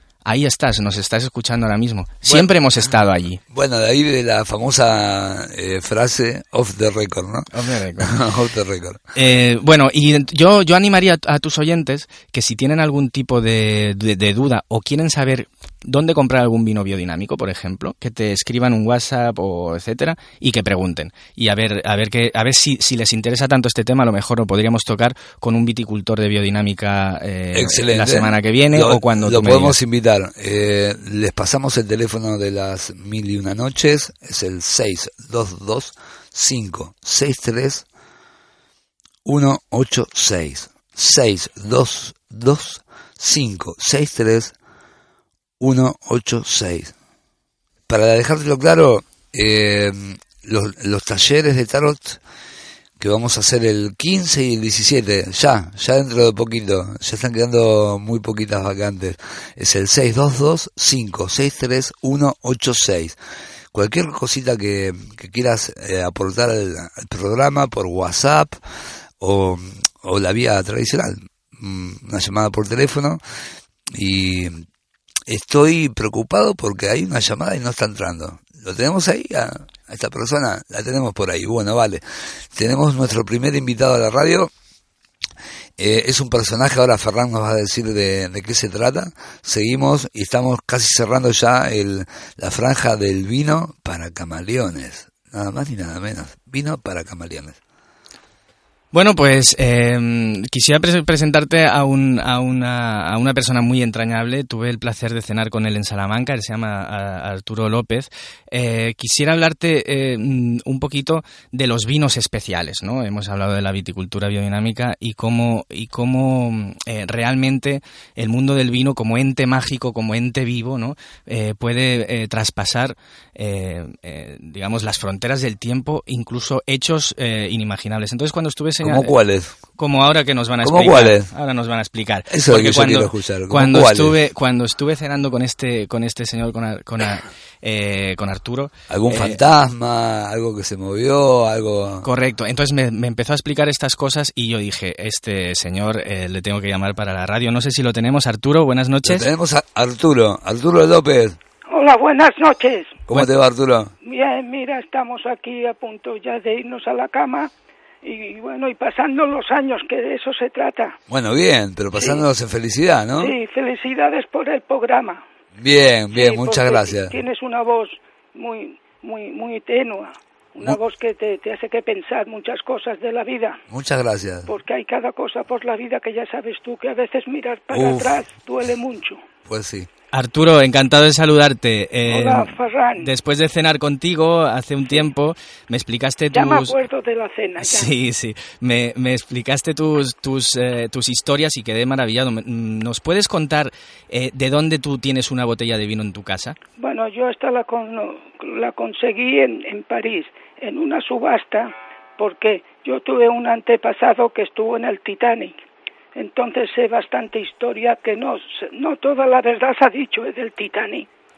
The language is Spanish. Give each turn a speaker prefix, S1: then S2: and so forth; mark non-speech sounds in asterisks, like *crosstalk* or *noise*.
S1: ahí estás, nos estás escuchando ahora mismo. Siempre hemos estado allí.
S2: Bueno, de ahí de la famosa eh, frase off the record, ¿no? off the record. *laughs*
S1: Eh, bueno, y yo, yo animaría a tus oyentes que si tienen algún tipo de, de- de duda o quieren saber dónde comprar algún vino biodinámico, por ejemplo, que te escriban un WhatsApp o etcétera y que pregunten. Y a ver, a ver, que, a ver si, si les interesa tanto este tema, a lo mejor lo podríamos tocar con un viticultor de biodinámica eh, la semana que viene
S2: Lo-
S1: o cuando
S2: Lo
S1: tú
S2: podemos invitar. Eh, les pasamos el teléfono de las mil y una noches. Es el 622 563 186. 622 563 186. Para dejártelo claro, eh, los, los talleres de tarot que vamos a hacer el 15 y el 17, ya, ya dentro de poquito, ya están quedando muy poquitas vacantes. Es el 622-563-186. Cualquier cosita que, que quieras eh, aportar al, al programa por WhatsApp o, o la vía tradicional, mm, una llamada por teléfono y estoy preocupado porque hay una llamada y no está entrando. ¿Lo tenemos ahí a, esta persona? La tenemos por ahí. Bueno, vale. Tenemos nuestro primer invitado a la radio. Eh, es un personaje, ahora Ferran nos va a decir de, de qué se trata. Seguimos y estamos casi cerrando ya el, la franja del vino para camaleones. Nada más ni nada menos. Vino para camaleones.
S1: Bueno, pues eh, quisiera pre- presentarte a, un- a una, a una persona muy entrañable. Tuve el placer de cenar con él en Salamanca. Él se llama Arturo López. Eh, quisiera hablarte mm, un poquito de los vinos especiales, ¿no? Hemos hablado de la viticultura biodinámica y cómo, y cómo eh, realmente el mundo del vino como ente mágico, como ente vivo, ¿no? Eh, puede traspasar, digamos, las fronteras del tiempo, incluso hechos inimaginables. Entonces, cuando estuve
S2: ¿Cómo cuáles?
S1: como ahora que nos van a
S2: ¿Cómo
S1: explicar.
S2: cuáles?
S1: Ahora nos van a explicar.
S2: Eso es lo
S1: Porque
S2: que yo
S1: cuando,
S2: quiero escuchar. ¿Cómo
S1: Cuando
S2: cuáles?
S1: estuve, cuando estuve cenando con este, con este señor, con, con, eh, con Arturo.
S2: ¿Algún
S1: eh,
S2: fantasma? ¿Algo que se movió? ¿Algo...?
S1: Correcto. Entonces me, me empezó a explicar estas cosas y yo dije, este señor eh, le tengo que llamar para la radio. No sé si lo tenemos. Arturo, buenas noches.
S2: Tenemos a Arturo. Arturo López.
S3: Hola, buenas noches.
S2: ¿Cómo
S1: Bueno.
S2: te va, Arturo?
S3: Bien, mira, estamos aquí a punto ya de irnos a la cama y bueno, y pasando los años, que de eso se trata.
S2: Bueno, bien, pero pasándonos en felicidad, ¿no?
S3: Sí, felicidades por el programa.
S2: Bien, bien,
S3: Sí,
S2: muchas gracias.
S3: Tienes una voz muy, muy, muy tenua, una voz que te, te hace que pensar muchas cosas de la vida,
S2: Muchas gracias.
S3: porque hay cada cosa por la vida que ya sabes tú que a veces mirar para
S2: Uf.
S3: atrás duele mucho.
S2: Pues sí.
S1: Arturo, encantado de saludarte. Eh,
S3: Hola, Ferran.
S1: Después de cenar contigo hace un tiempo, me explicaste
S3: Ya me
S1: tus...
S3: acuerdo de la cena. Ya.
S1: Sí, sí. Me, me explicaste tus, tus, eh, tus historias y quedé maravillado. Me- ¿Nos puedes contar eh, de dónde tú tienes una botella de vino en tu casa?
S3: Bueno, yo esta la, con- la conseguí en, en París, en una subasta porque yo tuve un antepasado que estuvo en el Titanic. Entonces sé bastante historia que no, no toda la verdad se ha dicho es del Titanic.